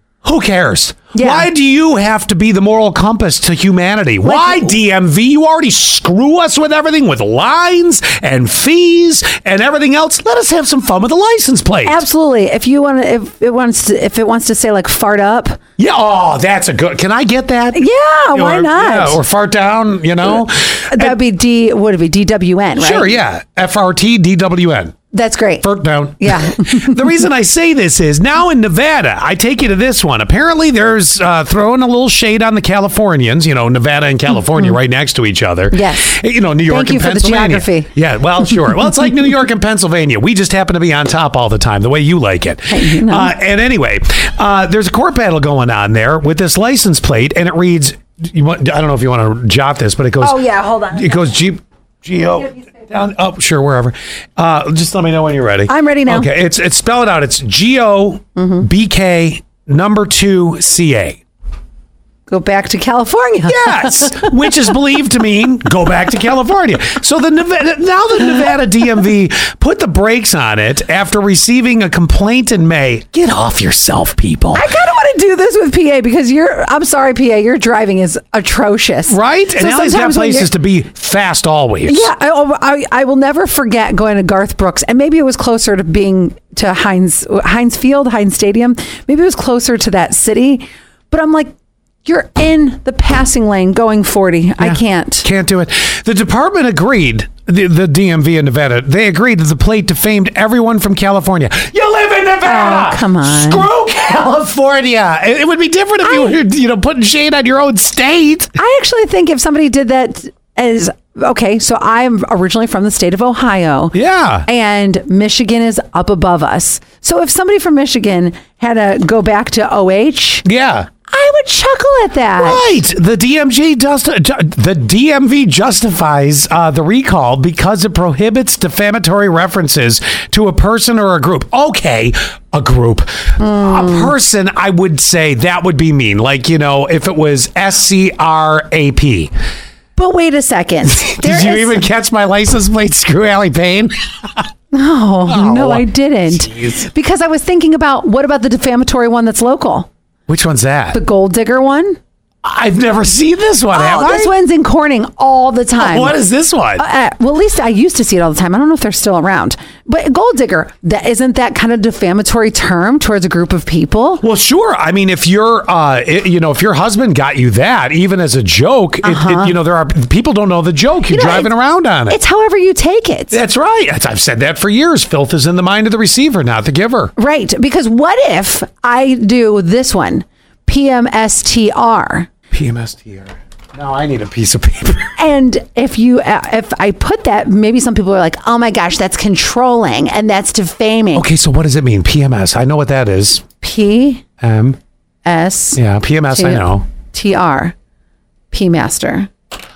who cares? Yeah. Why do you have to be the moral compass to humanity? Why DMV? You already screw us with everything with lines and fees and everything else. Let us have some fun with the license plate. Absolutely. If you want to, if it wants to, if it wants to say like fart up, Yeah, oh, that's a good. Can I get that? yeah, why or, not? yeah, or fart down, you know? That'd be D. What would it be? DWN, right? Sure, yeah. FRT DWN. That's great. Fart down. yeah. the reason I say this is now in Nevada, I take you to this one. Apparently, there's uh, throwing a little shade on the Californians. You know, Nevada and California right next to each other. Mm-hmm. Yes. You know, New York Thank and you for the Pennsylvania. geography. Yeah. Well, sure. Well, it's like New York and Pennsylvania. We just happen to be on top all the time, the way you like it. you know. uh, and anyway, uh, there's a court battle going on there with this license plate, and it reads. You want, I don't know if you want to jot this, but it goes. Oh, yeah, hold on. It goes Jeep. Geo down up sure wherever. Uh, just let me know when you're ready. I'm ready now. Okay, it's it's spelled out. It's G O B K number two C A. Go back to California. Yes, which is believed to mean go back to California. So the Nevada, now the Nevada DMV put the brakes on it after receiving a complaint in May. Get off yourself, people. I kind of want to do this with PA because you're. I'm sorry, PA. Your driving is atrocious. Right? So and now he's got sometimes when you're- places to be fast always. Yeah, I, oh, I, I will never forget going to Garth Brooks, and maybe it was closer to being to Heinz Heinz Field, Heinz Stadium. Maybe it was closer to that city, but I'm like, you're in the passing lane going 40. I can't. Can't do it. The department agreed, the, the DMV in Nevada, they agreed that the plate defamed everyone from California. You live in Nevada! Oh, come on. Screw California! It, it would be different if you were, you know, putting shade on your own state. I actually think if somebody did that as okay, so I'm originally from the state of Ohio. Yeah. And Michigan is up above us. So if somebody from Michigan had to go back to OH, yeah. I would chuckle at that. Right. The DMG just the DMV justifies uh, the recall because it prohibits defamatory references to a person or a group. Okay, a group. Hmm. A person I would say that would be mean. Like, you know, if it was S C R A P. But wait a second. Did There you is- even catch my license plate screw Allie Payne? No, Oh, no, I didn't. jeez. Because I was thinking about what about the defamatory one that's local? Which one's that? The gold digger one? I've never seen this one. have Oh, this I? one's in Corning all the time. What is this one? Uh, well, at least I used to see it all the time. I don't know if they're still around. But gold digger, that isn't that kind of defamatory term towards a group of people? Well, sure. I mean, if your, uh, i you know, if your husband got you that, even as a joke, it, it, you know, there are people don't know the joke. You're Uh-huh. You know, driving it's- around on it. It's however you take it. That's right. That's- I've said that for years. Filth is in the mind of the receiver, not the giver. Right. Because what if I do this one? PMSTR. PMSTR. No, I need a piece of paper. And if you uh, if I put that, maybe some people are like, "Oh my gosh, that's controlling and that's defaming." Okay, so what does it mean? PMS. I know what that is. P Um, S yeah, PMS. I know. T R P master.